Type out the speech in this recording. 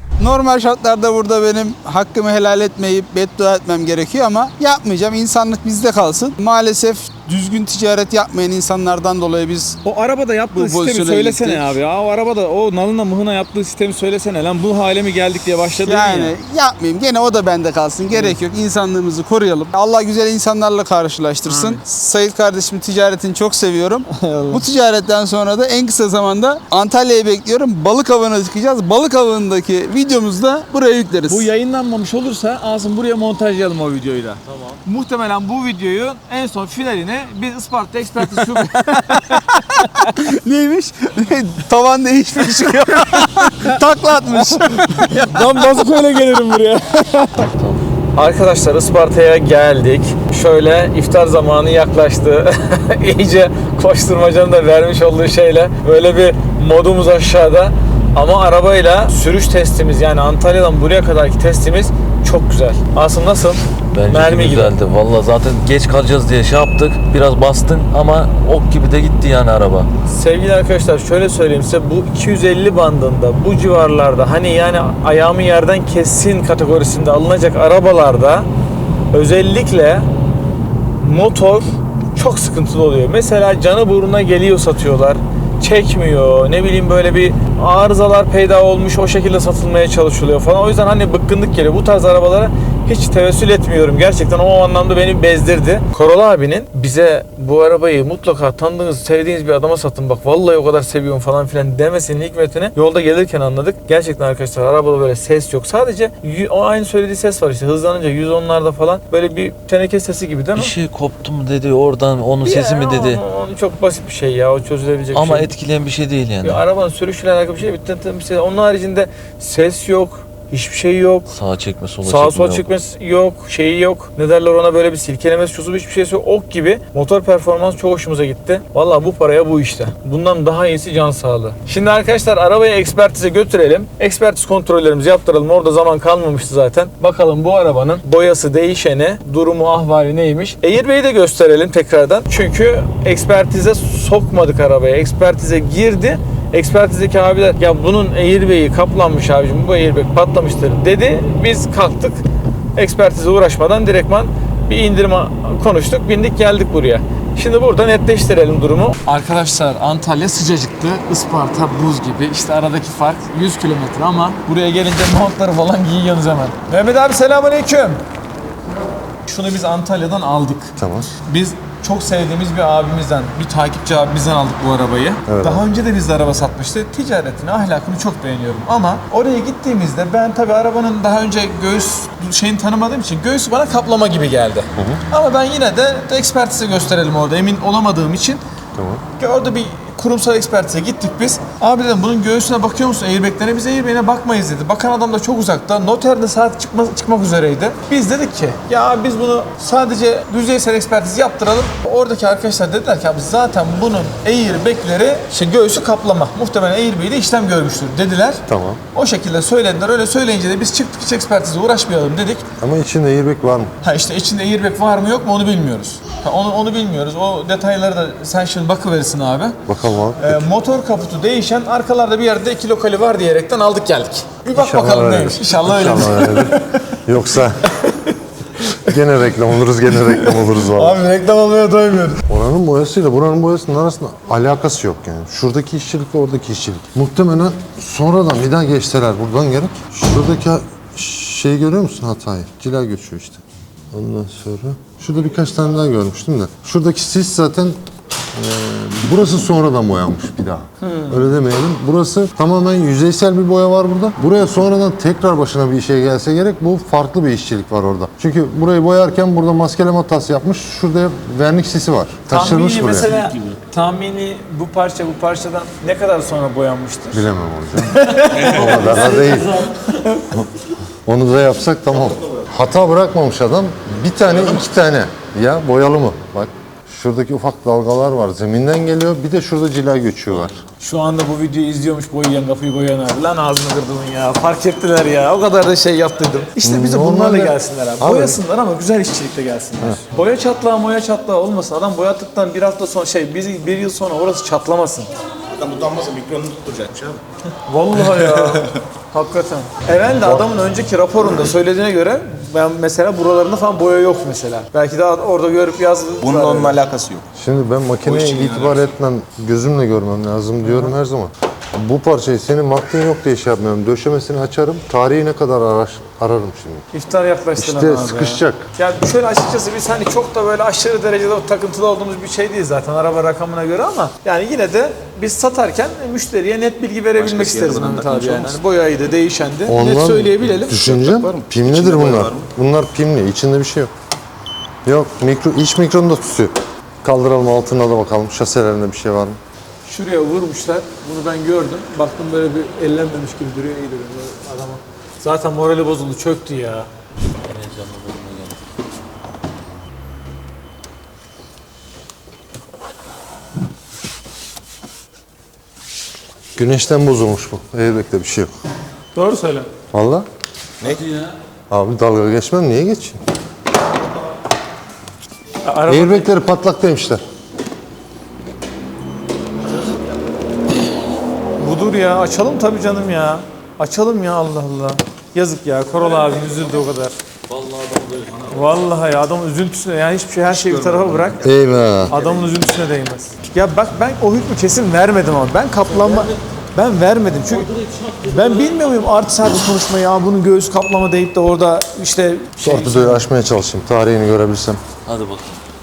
Normal şartlarda burada benim hakkımı helal etmeyip beddua etmem gerekiyor ama yapmayacağım. İnsanlık bizde kalsın. Maalesef düzgün ticaret yapmayan insanlardan dolayı biz O arabada yaptığı Bu sistemi pozisyona söylesene gittik. abi. Ya, o arabada o nalına mıhına yaptığı sistemi söylesene lan bu hale mi geldik diye başladı yani ya. yapmayayım. Gene o da bende kalsın. Gerek yok. İnsanlığımızı koruyalım. Allah güzel insanlarla karşılaştırsın. Sayit kardeşim ticaretini çok seviyorum. Bu ticaretten sonra da en kısa zamanda Antalya'yı bekliyorum. Balık avına çıkacağız. Balık avındaki videomuzda buraya yükleriz. Bu yayınlanmamış olursa Asım buraya montajlayalım o videoyu da. Tamam. Muhtemelen bu videoyu en son finaline biz Isparta Ekspertiz Şube Neymiş? Tavan değişmiş çıkıyor. Takla atmış. Ben bazık öyle gelirim buraya. Arkadaşlar Isparta'ya geldik. Şöyle iftar zamanı yaklaştı. İyice koşturmacanın da vermiş olduğu şeyle böyle bir modumuz aşağıda. Ama arabayla sürüş testimiz yani Antalya'dan buraya kadarki testimiz çok güzel. Asım nasıl? Bence Mermi gibi. güzeldi. Valla zaten geç kalacağız diye şey yaptık. Biraz bastın ama ok gibi de gitti yani araba. Sevgili arkadaşlar şöyle söyleyeyim size bu 250 bandında bu civarlarda hani yani ayağımı yerden kessin kategorisinde alınacak arabalarda özellikle motor çok sıkıntılı oluyor. Mesela canı burnuna geliyor satıyorlar. Çekmiyor. Ne bileyim böyle bir arızalar peyda olmuş o şekilde satılmaya çalışılıyor falan. O yüzden hani bıkkınlık geliyor. Bu tarz arabalara hiç tevessül etmiyorum. Gerçekten o anlamda beni bezdirdi. Korola abinin bize bu arabayı mutlaka tanıdığınız, sevdiğiniz bir adama satın bak vallahi o kadar seviyorum falan filan demesinin hikmetini yolda gelirken anladık. Gerçekten arkadaşlar arabada böyle ses yok. Sadece o aynı söylediği ses var işte hızlanınca 110'larda falan böyle bir teneke sesi gibi değil mi? Bir şey koptu mu dedi oradan onun sesi mi dedi. o- o çok basit bir şey ya. O çözülebilecek Ama bir şey. etkileyen bir şey değil yani. Ya arabanın sürüşüyle alakalı bir şey bitti. Bir şey. Onun haricinde ses yok. Hiçbir şey yok. Sağa çekme sola Sağa çekme. sola yok. çıkması yok, şeyi yok. Ne derler ona böyle bir silkelemesi, şusu hiçbir şeysi yok. Ok gibi. Motor performans çok hoşumuza gitti. Vallahi bu paraya bu işte. Bundan daha iyisi can sağlığı. Şimdi arkadaşlar arabayı ekspertize götürelim. Ekspertiz kontrollerimizi yaptıralım. Orada zaman kalmamıştı zaten. Bakalım bu arabanın boyası değişeni, durumu, ahvali neymiş. Airbag'i de gösterelim tekrardan. Çünkü ekspertize sokmadık arabaya. Ekspertize girdi. Ekspertizdeki abiler ya bunun airbag'i kaplanmış abicim bu airbag patlamıştır dedi. Biz kalktık ekspertize uğraşmadan direktman bir indirme konuştuk bindik geldik buraya. Şimdi burada netleştirelim durumu. Arkadaşlar Antalya sıcacıktı. Isparta buz gibi. İşte aradaki fark 100 kilometre ama buraya gelince montları falan giyiyorsunuz hemen. Mehmet abi selamünaleyküm. Şunu biz Antalya'dan aldık. Tamam. Biz çok sevdiğimiz bir abimizden, bir takipçi abimizden aldık bu arabayı. Evet. Daha önce de bizde araba satmıştı. Ticaretini, ahlakını çok beğeniyorum. Ama oraya gittiğimizde ben tabii arabanın daha önce göğüs şeyini tanımadığım için göğsü bana kaplama gibi geldi. Ama ben yine de ekspertize gösterelim orada emin olamadığım için. Tamam. Orada bir kurumsal ekspertize gittik biz. Abi dedim bunun göğsüne bakıyor musun airbag'lerine? Biz airbag'ine bakmayız dedi. Bakan adam da çok uzakta. Noterde saat çıkma, çıkmak üzereydi. Biz dedik ki ya biz bunu sadece yüzeysel ekspertiz yaptıralım. Oradaki arkadaşlar dediler ki abi zaten bunun airbag'leri işte göğsü kaplama. Muhtemelen airbag'i de işlem görmüştür dediler. Tamam. O şekilde söylediler. Öyle söyleyince de biz çıktık hiç ekspertize uğraşmayalım dedik. Ama içinde airbag var mı? Ha işte içinde airbag var mı yok mu onu bilmiyoruz. Ha, onu onu bilmiyoruz. O detayları da sen şimdi bakıverirsin abi. Bakalım abi. Ee, motor kaputu değişen arkalarda bir yerde 2 lokali var diyerekten aldık geldik. Bir bak bakalım öyledir. neymiş. İnşallah öyle. İnşallah öyledir. Yoksa gene reklam oluruz, gene reklam oluruz valla. Abi reklam almaya doymuyoruz. Oranın boyasıyla buranın boyasının arasında alakası yok yani. Şuradaki işçilikle oradaki işçilik. Muhtemelen sonradan bir daha geçseler buradan gerek. Şuradaki şeyi görüyor musun hatayı? Cila geçiyor işte. Ondan sonra şurada birkaç tane daha görmüştüm de. Şuradaki sis zaten e, burası sonradan boyanmış bir daha. Öyle demeyelim. Burası tamamen yüzeysel bir boya var burada. Buraya sonradan tekrar başına bir şey gelse gerek. Bu farklı bir işçilik var orada. Çünkü burayı boyarken burada maskeleme hatası yapmış. Şurada vernik sisi var. Taşırmış Tahmini buraya. mesela tahmini bu parça bu parçadan ne kadar sonra boyanmıştır? Bilemem hocam. o kadar da değil. Onu da yapsak tamam. Hata bırakmamış adam. Bir tane iki tane. Ya boyalı mı? Bak şuradaki ufak dalgalar var. Zeminden geliyor. Bir de şurada cila göçüğü var. Şu anda bu videoyu izliyormuş boyayan kapıyı boyayan abi. Lan ağzını kırdın ya. Fark ettiler ya. O kadar da şey yaptırdım. İşte bize Normalde- bunlarla gelsinler abi. Abi- Boyasınlar ama güzel işçilikle gelsinler. Boya çatlağı moya çatlağı olmasın. Adam boyattıktan bir hafta sonra şey bir, bir yıl sonra orası çatlamasın. Hakan utanmazsa mikronu tutturacakmış abi. Vallahi ya. Hakikaten. Eren de adamın önceki raporunda söylediğine göre ben mesela buralarında falan boya yok mesela. Belki de orada görüp yazdı. Bunun onunla alakası yok. Şimdi ben makineye itibar etmem, gözümle görmem lazım diyorum her zaman. Bu parçayı senin vaktin yok diye şey yapmıyorum. Döşemesini açarım, tarihi ne kadar araş, ararım şimdi. İftar yaklaştı lan İşte abi ya. sıkışacak. Ya şöyle açıkçası biz hani çok da böyle aşırı derecede takıntılı olduğumuz bir şey değil zaten araba rakamına göre ama yani yine de biz satarken müşteriye net bilgi verebilmek Başkası isteriz Mehmet abi yani. Hani boyayı da değişen de net Ondan söyleyebilelim. Mı? pimlidir bunlar. Bunlar pimli, içinde bir şey yok. Yok, mikro, iç mikronu da tutuyor. Kaldıralım altına da bakalım. Şaselerinde bir şey var mı? Şuraya vurmuşlar. Bunu ben gördüm. Baktım böyle bir ellenmemiş gibi duruyor. İyi dedim böyle adama. Zaten morali bozuldu. Çöktü ya. Güneşten bozulmuş bu. Airbag'de bir şey yok. Doğru söyle. Valla. Ne? Abi dalga geçmem niye geçeyim? Araba Airbag'leri patlak demişler. Ya. Açalım tabii canım ya. Açalım ya Allah Allah. Yazık ya. Corolla abi üzüldü o kadar. Vallahi adam da. Vallahi ya adamın üzüntüsüne yani hiçbir şey her şeyi bir tarafa bırak. Eyvah. Adamın üzüntüsüne değmez. Ya bak ben o hükmü kesin vermedim ama ben kaplanma ben vermedim çünkü ben bilmiyor muyum artı servis konuşmayı ya bunun göğüs kaplama deyip de orada işte şey, Torpidoyu açmaya çalışayım. Tarihini görebilsem. Hadi bakalım.